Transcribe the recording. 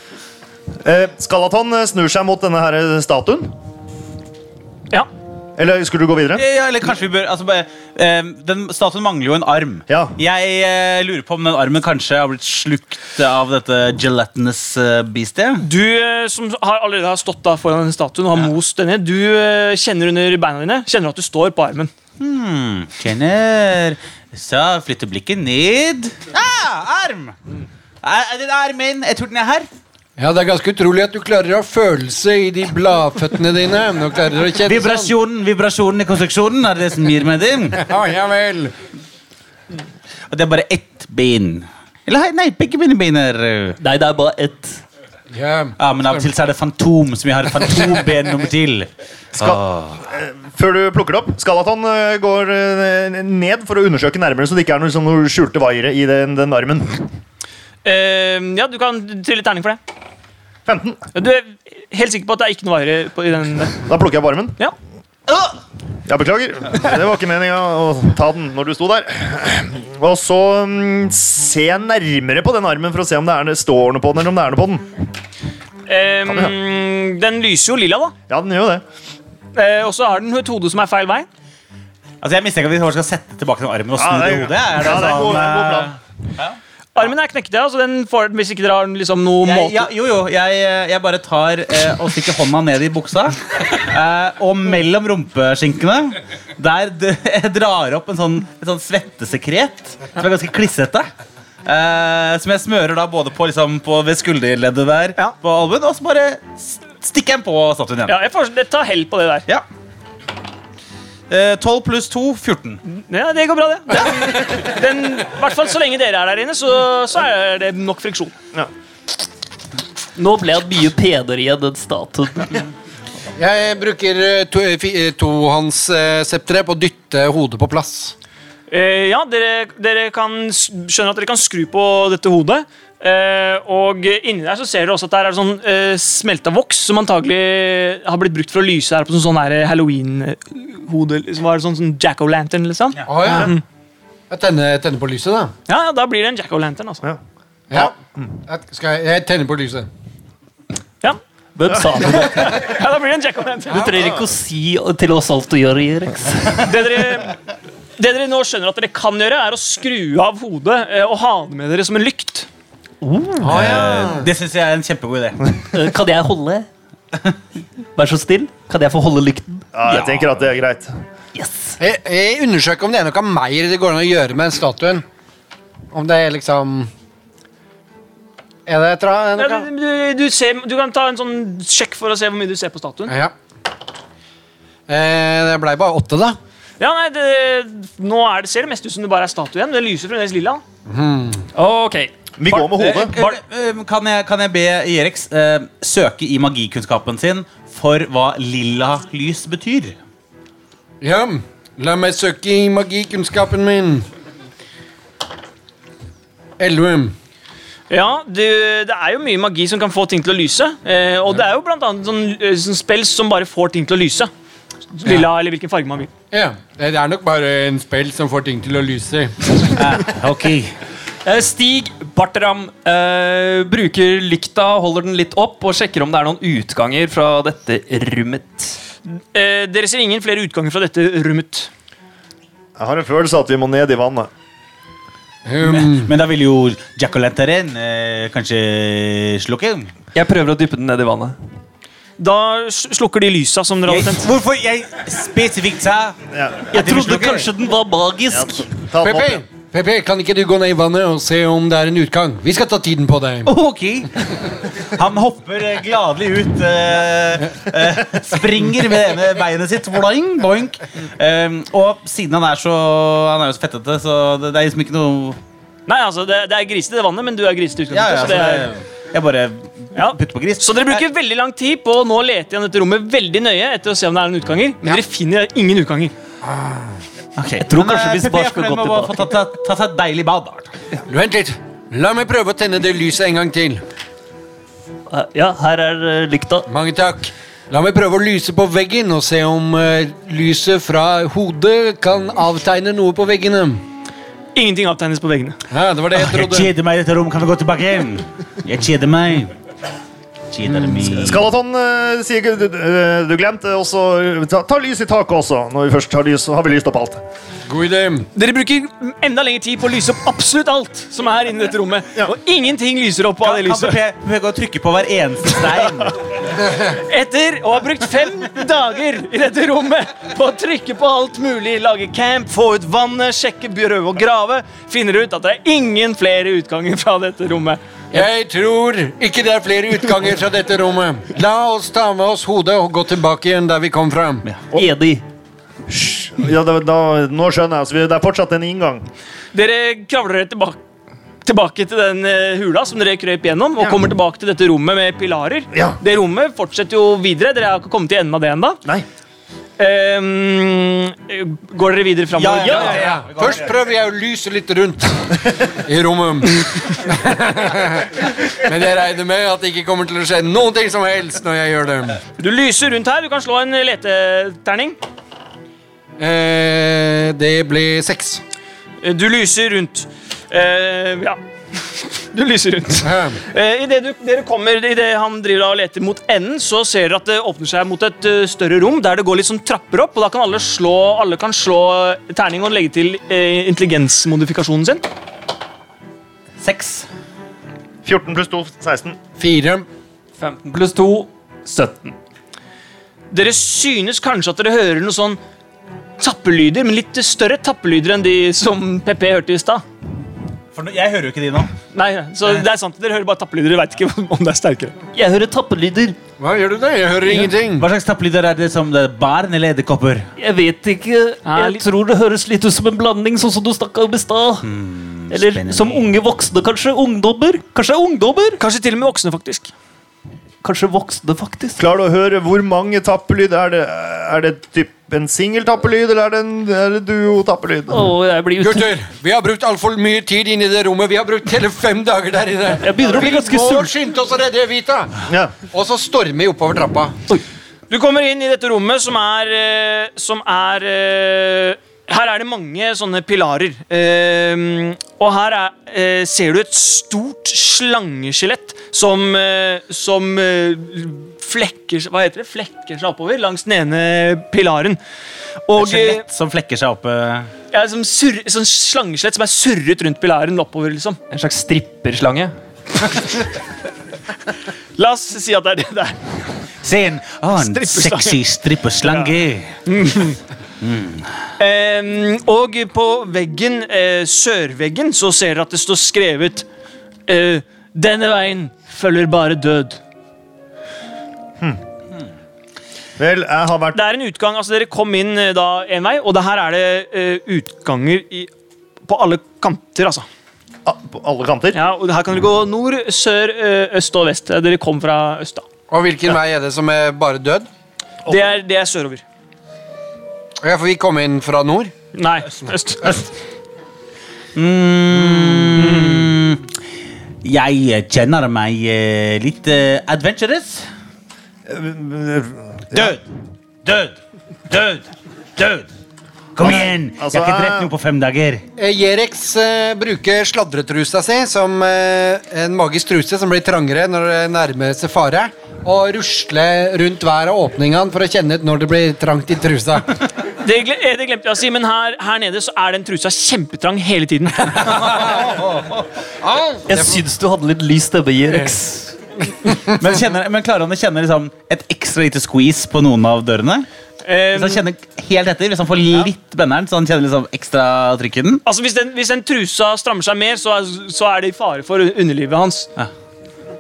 Eh, Skalaton eh, snur seg mot denne her statuen. Ja. Eller skulle du gå videre? Ja, eller kanskje vi bør altså, bare, eh, Den Statuen mangler jo en arm. Ja. Jeg eh, lurer på om den armen kanskje har blitt slukt av dette gelatinous eh, beastet. Du eh, som har allerede har stått da foran denne statuen og har most denne, du eh, kjenner under beina dine Kjenner at du står på armen. Hmm, kjenner Så flytter blikket ned. Ah, arm! Er, er din arm min? Jeg tror den er her. Ja, Det er ganske utrolig at du klarer å ha følelse i de bladføttene dine. Og klarer å kjenne sånn. Vibrasjonen vibrasjonen i konstruksjonen er det som gir meg det. Ja, ja vel. Og det er bare ett ben. Eller hei, nei, begge mine bein er eh, Nei, det er bare ett. Ja. Ja, men av og til så er det fantom, som jeg har et fantomben nummer til. Åh. Før du plukker det opp, Skalaton eh, går eh, ned for å undersøke nærmere, så det ikke er noe, sånn noe skjulte vaiere i den, den armen. Eh, ja, du kan trille terning for det. 15. Du er helt sikker på at det er ikke noe vaiere på- i den Da plukker jeg på armen. Ja. Ja, beklager. Det var ikke meninga å ta den når du sto der. Og så mm, se nærmere på den armen for å se om det er, står noe på den, eller om det er noe på den. Eh, vi den lyser jo lilla, da. Ja, den gjør jo det. Eh, og så har den et hode som er feil vei. Altså, jeg mistenker at vi bare skal sette tilbake den armen og snu Ja, det det i er- hodet. Er det ja, det er en god- det er en god sånn, plan. eh, Armen er knekt, ja. Så den får, hvis ikke dere har liksom noe jeg, måte ja, jo, jo. Jeg, eh, jeg bare tar eh, og stikker hånda ned i buksa. Eh, og mellom rumpeskinkene der d jeg drar opp en sånn, en sånn svettesekret som er ganske klissete. Eh, som jeg smører da både på, liksom, på ved skulderleddet der Ja. på albuen, og så bare s- stikker jeg den på statuen igjen. Ja, jeg får, det tar hell på det der. Ja. Eh, 12 pluss 2 14. Ja, Det går bra, det. Ja. Den, I hvert fall så lenge dere er der inne, så, så er det nok friksjon. Nå ble han mye penere igjen enn statuen. Jeg bruker eh, to- eh, fi- eh, tohåndssepteret på å dytte hodet på plass. Eh, ja, dere, dere kan s- skjønner at dere kan skru på dette hodet. Eh, og inni der så ser dere også at der er det sånn eh, smelta voks som antagelig har blitt brukt for å lyse her på sånn, sånn her halloween-hode. Liksom, Hva er det, sånn, sånn jack-o'-lantern, liksom? Ja. Å ja. Jeg tenner, tenner på lyset, da. ja, da blir det en jack-o'-lantern, altså. Ja. Jeg, skal jeg, jeg tenner på lyset. Ja. Hvem sa det? ja, da blir det en jack-o'-lantern. Du trenger ikke å si til oss alt du gjør, Rex. Det dere, det dere nå skjønner at dere kan gjøre, er å skru av hodet eh, og ha det med dere som en lykt. Eh, Det syns jeg er en kjempegod idé. Eh, Kan jeg holde? Vær så snill. Kan jeg få holde lykten? Ja, jeg tenker at det er greit. Yes. Jeg, jeg undersøker om det er noe mer det går an å gjøre med den statuen. Om det er liksom Er det et eller Ja, annet? du, du, du, ser, du kan ta en sånn sjekk for å se hvor mye du ser på statuen. Ja. Eh, det blei bare åtte, da. Ja, nei, det, Nå er det, ser det mest ut som det bare er statue igjen. men Det lyser fremdeles lilla. Ok. Vi går med hodet. Eh, eh, Kan jeg, kan jeg be Jerex eh, søke i magikunnskapen sin for hva lilla lys betyr? Ja. La meg søke i magikunnskapen min. Elleve. Ja, du, Det er jo mye magi som kan få ting til å lyse. Eh, og det er jo blant annet sånn, eh, sånn spells som bare får ting til å lyse. Lilla, eller hvilken farge man vil. Ja. Det er nok bare en spill som får ting til å lyse. Ok Eh, Stig Bartram eh, bruker lykta, holder den litt opp og sjekker om det er noen utganger fra dette rommet. Eh, dere ser ingen flere utganger fra dette rommet. Jeg har en følelse av at vi må ned i vannet. Um, Men da vil jo Jack O'Lanteren eh, kanskje slukke. Jeg prøver å dyppe den ned i vannet. Da s- slukker de lysa som dere Jeg, hadde tent. hvorfor jeg spesifikt sa Ja. Jeg trodde kanskje den var magisk. Ta den opp Pepe, igjen. Pepe, kan ikke du gå ned i vannet og se om det er en utgang? Vi skal ta tiden på deg. Ok Han hopper eh, gladelig ut. eh, eh, springer med det ene beinet sitt. Boing, boing. Eh, og siden han er så Han er jo så fettete, så det, det er liksom ikke noe Nei, altså, det, det er grisete det vannet, men du er grisete i utgangspunktet. Ja, ja, så det er, så Jeg bare Ja. putter på gris. Så dere bruker veldig lang tid på å nå lete igjen dette rommet veldig nøye etter å se om det er noen utganger. Men Ja. dere finner ingen utganger. Jeg tror kanskje eh, vi bare skal gå Få tatt seg tatt seg et deilig bad. da. Vent litt. La meg prøve å tenne det lyset en gang til. Eh, Ja, her er eh, lykta. Mange takk. La meg prøve å lyse på veggen og se om eh, lyset fra hodet kan avtegne noe på veggene. Ingenting avtegnes på veggene. Ja, det var det jeg Jeg trodde. kjeder meg i dette rom. Kan vi gå tilbake inn? Jeg kjeder meg. Kjeder meg. Skalaton eh, sier du, du, du glemte også eh, ta, ta lys i taket også. Når vi først har lys, så har vi lyst opp alt. God idé. Dere bruker enda lengre tid på å lyse opp absolutt alt som er inni dette rommet. Og ingenting lyser opp av det Kan lyset. du prøve å trykke på hver eneste stein? Etter å ha brukt fem dager i dette rommet på å trykke på alt mulig, lage camp, få ut vannet, sjekke, prøve å grave, finner dere ut at det er ingen flere utganger fra dette rommet. Jeg tror ikke det er flere utganger fra dette rommet. La oss ta med oss hodet og gå tilbake igjen der vi kom fra. Edi. Ja, da, da, nå skjønner jeg. Så vi, det er fortsatt en inngang. Dere kravler dere tilbake. Tilbake til den eh, hula som dere krøp gjennom, og kommer tilbake til dette rommet med pilarer. Ja. Det rommet fortsetter jo videre. Dere har ikke kommet til enden av det ennå. Nei. Ehm, går dere videre framover? Ja, ja, Først prøver jeg å lyse litt rundt i rommet. Men jeg regner med at det ikke kommer til å skje noen ting som helst når jeg gjør det. Du lyser rundt her. Du kan slå en leteterning. Eh, det ble seks. Eh, Du lyser rundt. Eh, ja. Du lyser rundt. Eh, Uh, Idet dere kommer, i det han driver og leter mot enden, så ser dere at det åpner seg mot et eh, større rom der det går litt sånn trapper opp. og Da kan alle slå, alle kan slå terning og legge til eh, intelligensmodifikasjonen sin. Seks. 14 pluss 2, 16. Fire. 15 pluss 2 17. Dere synes kanskje at dere hører noe sånn tappelyder, men litt større tappelyder enn de som PP hørte i stad. For nå- jeg hører jo ikke de nå. Nei, så det er sant, Dere hører bare tappelyder. Dere veit ikke om det er sterkere. Jeg hører tappelyder. Hva gjør du da? Jeg hører ingenting. Hva slags tappelyder er det? som det er Barn eller edderkopper? Jeg vet ikke. Nei, Jeg litt- tror det høres litt ut som en blanding, sånn som du stakk av i stad. Eller spennende. som unge voksne, kanskje. Ungdommer. Kanskje det er ungdommer? Kanskje til og med voksne, faktisk. Kanskje voksne, faktisk. Klarer du å høre hvor mange tappelyd? Er det, er det typ en singel tappelyd, eller er det en er det duo tappelyd? Å, jeg blir ut... Gutter, vi har brukt altfor mye tid inne i det rommet. Vi har brukt hele fem dager der inne. Jeg begynner å bli ganske Vi må sulten. skynde oss å redde Evita. Ja. Og så stormer vi oppover trappa. Du kommer inn i dette rommet som er, eh, som er eh, Her er det mange sånne pilarer. Eh, og her er, eh, ser du et stort slangeskjelett som, eh, som eh, flekker seg- Hva heter det? Flekker seg oppover langs den ene pilaren. Og eh, Skjelett som flekker seg opp. eh. ja, som surr- sånn slangeskjelett som er surret rundt pilaren oppover, liksom. En slags stripperslange. La oss si at det er det der. Se en annen Strippeslange. sexy strippeslange. Ehm, og på veggen, eh, sørveggen, så ser dere at det står skrevet eh, Denne veien følger bare død. Vel, jeg har vært Det er en utgang, altså Dere kom inn eh, da en vei, og det her er det eh, utganger i, på alle kanter. altså. ah, på alle kanter. Ja, og Her kan dere gå nord, sør, eh, øst og vest. Eh, Dere kom fra øst. da. Og hvilken vei er det som er bare død? Det er, det er sørover. Ja, for vi kom inn fra nord. Nei, øst. øst. Jeg kjenner meg eh, litt eh, adventurous. Død! Død! Død! Død! Kom igjen! altså, jeg har ikke jeg- drept noe på fem dager. Eh, Jerex eh, bruker sladretrusa si som eh, en magisk truse som blir trangere når det nærmer seg fare. Og rusle rundt hver av åpningene for å kjenne ut når det blir trangt i trusa. Det, gle- eh, det glemte jeg å si, men her, her nede så er den trusa kjempetrang hele tiden. Jeg syns du hadde litt lys stemme, Jerex. Eh, Men, kjenner, men klarer han å kjenne liksom, et ekstra lite squeeze på noen av dørene? Hvis han kjenner helt etter, hvis han får litt benneren, så han kjenner liksom ekstra trykk i den? Altså hvis den, hvis den trusa strammer seg mer, så er, så er det i fare for underlivet hans.